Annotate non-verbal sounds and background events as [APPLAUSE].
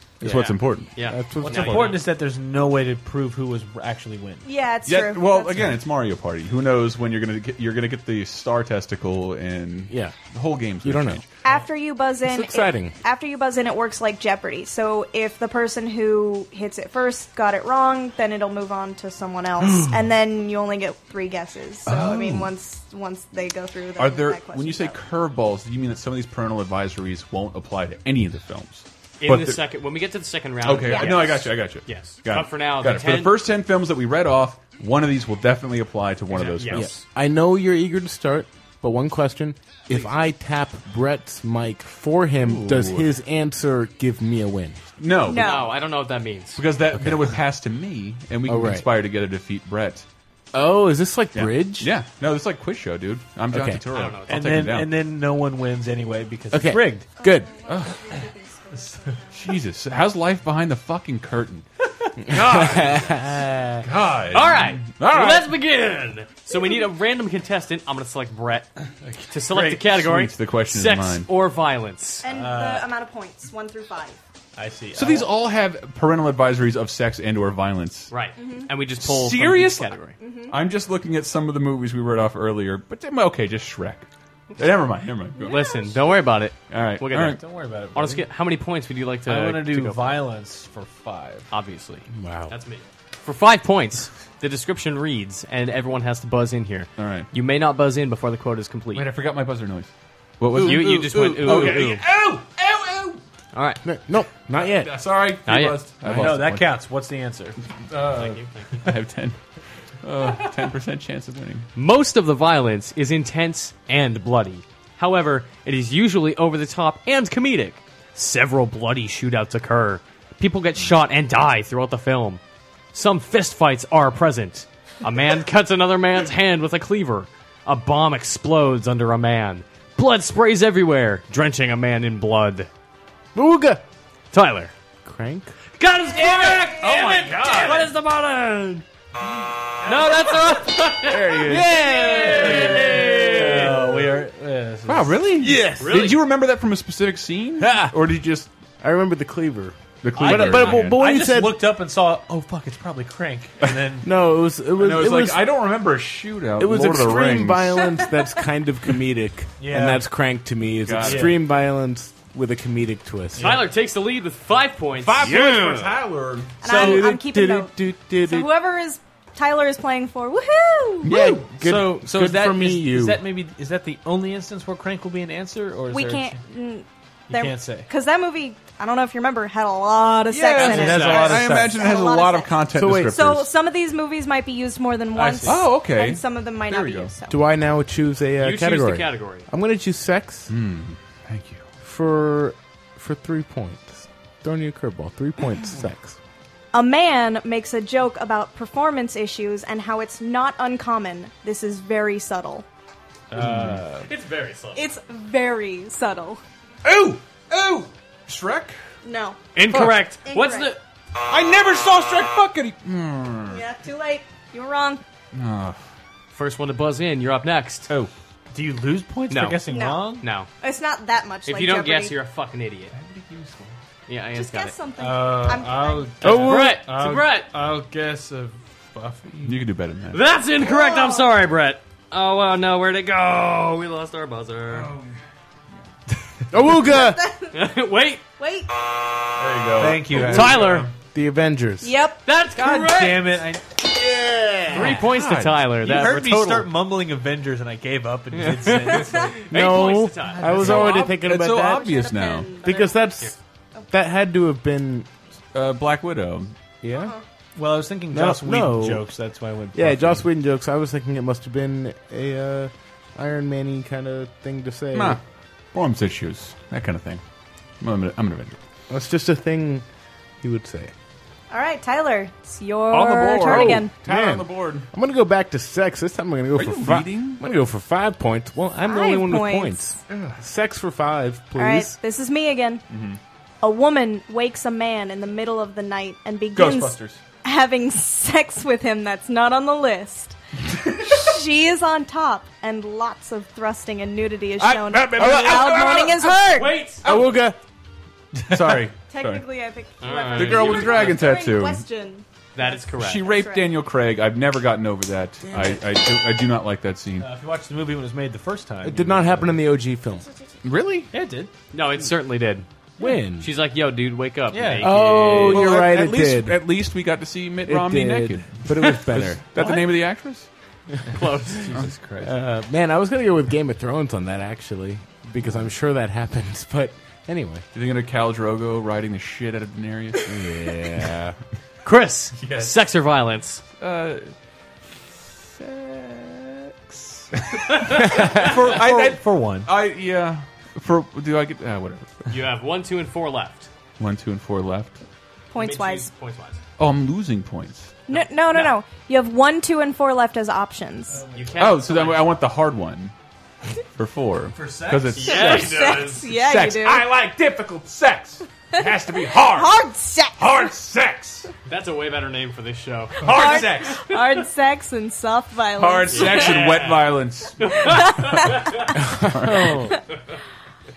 Is Yeah. what's important. Yeah. That's What's important is that there's no way to prove who was actually winning. Yeah, it's Yeah, true. well, That's again, true. it's Mario Party. Who knows when you're gonna get, you're gonna get the star testicle and yeah, the whole game's. You don't know. After you buzz in, It's exciting. it- after you buzz in, it works like Jeopardy. So if the person who hits it first got it wrong, then it'll move on to [GASPS] someone else, and then you only get three guesses. So I mean, Oh. once once they go through, then Are there that question when you say curveballs? Do you mean that some of these parental advisories won't apply to any of the films? in But the they're- second when we get to the second round. Okay, yes. no, I got you. I got you. Uh, Yes, got but it. for now, got the it. 10, for the first ten films that we read off, one of these will definitely apply to one of those Exactly, films. yes. I know you're eager to start, but one question: If I tap Brett's mic for him, does Ooh. his answer give me a win? No, no, I don't know what that means. because that then it would pass to me, and we Oh, can right. conspire together to defeat Brett. Oh, is this like Yeah. bridge? Yeah, no, it's like quiz show, dude. I'm John Okay. Turturro. I I'll don't know. take and him then down. and then no one wins anyway because Okay. it's rigged. Good. Jesus, how's life behind the fucking [LAUGHS] curtain? God. [LAUGHS] God. All right. All right. Let's begin. So we need a random contestant. I'm going to select Brett to select the Great. category. Sweet. The question is sex mine. or violence. and Uh, the amount of points one through five. I see. So these all have parental advisories of sex and or violence. Right. And we just pull Seriously? from each category. I'm just looking at some of the movies we read off earlier, but okay, just [LAUGHS] Shrek. never mind, never mind. Go. Listen, don't worry about it. All right, We'll get all there. right. don't worry about it. On a buddy. scale, how many points would you like to? I want to do go for? violence for five. Obviously. Wow. That's me. For five points, the description reads, and everyone has to buzz in here. All right. You may not buzz in before the quote is complete. Wait, I forgot my buzzer noise. What was you it? you just went ooh, Okay. ooh, ooh. All right. No, no, not yet. Sorry, you Not yet. buzzed. I lost No, it. that counts. What's the answer? I have ten. Uh, Ten percent chance of winning. Most of the violence is intense and bloody. However, it is usually over the top and comedic. Several bloody shootouts occur. People get shot and die throughout the film. Some fistfights are present. A man [LAUGHS] cuts another man's hand with a cleaver. A bomb explodes under a man. Blood sprays everywhere, drenching a man in blood. Ooga. Tyler. Crank. God is correct! Oh my god! What is the button? No, that's the wrong There is. Yay! Oh, we are. Uh, Wow, really? Yes. Did you remember that from a specific scene, Ah. or did you just I remember the cleaver. the But, cleaver? but, but, but when I you just said looked up and saw. Oh fuck! It's probably Crank. And then no, it was it was And I was it like, was, I don't remember a shootout. it was Lord of the extreme Rings. [LAUGHS] violence that's kind of comedic, Yeah. and that's crank to me. Is Got it. extreme violence with a comedic twist. Tyler takes the lead with five points. Five points for Tyler. And I'm, I'm keeping note. So whoever is Tyler is playing for, woohoo! [LAUGHS] Yeah, good, so so good is that for me. is- you. is that maybe is that the only instance where Crank will be an answer, or is We there a can't. ch- You can't say. because that movie. I don't know if you remember had a lot of sex in it. it has a lot of I imagine it has a lot of content So wait, descriptors. So some of these movies might be used more than once. see. Oh, okay. And some of them might There not we be go. used. So. Do I now choose a uh, You choose the category? category. I'm going to choose sex Thank you. for for three points. Throwing you a curveball. [LAUGHS] Three points. sex. a man makes a joke about performance issues and how it's not uncommon. This is very subtle. It's very slow. It's very subtle. Ooh, ooh, Oh, Shrek. No. Incorrect. Fuck. What's the? Incorrect. I never saw Shrek fucking. Yeah, too late. You were wrong. First one to buzz in, you're up next. Oh, do you lose points No. for guessing No. wrong? No. It's not that much. If like you don't Jeopardy. guess, you're a fucking idiot. Yeah, I just got guess it. something. Uh, I'm I'll, Oh, Brett. It's I'll, Brett. I'll guess a Buffy. you can do better than that. That's incorrect. I'm sorry, Brett. Oh well, no, where'd it go? We lost our buzzer. [LAUGHS] Wait, Awooga! Wait. There you go. Uh, Thank oh, you. Tyler. the Avengers. Yep. That's God correct. damn it! I Three points to God. Tyler. Eh. you That heard we're me total. start mumbling Avengers, and I gave up in [LAUGHS] mid-sentence. No, points to Tyler. I was So already ob- thinking it's about so that obvious now. because that's that had to have been Uh, Black Widow. yeah. Uh-huh. well, I was thinking No, Joss Whedon no. jokes. That's why I went. Yeah, Buffy. Joss Whedon jokes. I was thinking it must have been a uh, Iron Man kind of thing to say. Nah, forms issues, that kind of thing. I'm an, I'm an Avenger. It's just a thing he would say. All right, Tyler, it's your on the board. turn Oh, again. Man. I'm gonna go back to sex. This time I'm gonna go Are for you fi- reading? I'm gonna go for five points. Well, I'm the Five only one points. with points. Sex for five, please. All right, this is me again. Mm-hmm. A woman wakes a man in the middle of the night and begins Ghostbusters. having sex with him that's not on [LAUGHS] the list. she is on top, and lots of thrusting and nudity is I- shown. I- I- I- Loud I- I- moaning is I- heard. Wait, Oh. Awooga. [LAUGHS] Sorry. Technically, I think All right. The girl with the dragon tattoo. Question. That is correct. She raped Daniel Craig. I've never gotten over that. I, I, do, I do not like that scene. Uh, if you watch the movie when it was made the first time, It did not happen in the OG film. Really? Yeah, it did. No, it certainly did. When? She's like, yo, dude, wake up. Yeah. naked." Oh, Well, you're at- right. At it least, did. At least we got to see Mitt It Romney did. naked. But it was better. Is that the name of the actress? Close. Jesus Christ. Uh, man, I was gonna go with Game of Thrones on that actually, because I'm sure that happens. [LAUGHS] But anyway, You thinking of Cal Drogo riding the shit out of Daenerys? [LAUGHS] yeah. Chris, Yes. sex or violence? uh, for, I, I, For one, I yeah. For do I get uh, whatever? You have one, two, and four left. One, two, and four left. Points wise. Points wise. Oh, I'm losing points. No, no, no, no. You have one, two, and four left as options. You can't. Oh, so then I want the hard [LAUGHS] one for four for sex? it's Yeah, sex. he Sex. does. Yeah, Sex. you do. I like difficult sex. It has to be hard. Hard sex. Hard sex. That's a way better name for this show. Hard, sex. Hard sex and soft violence. Hard sex and wet violence. All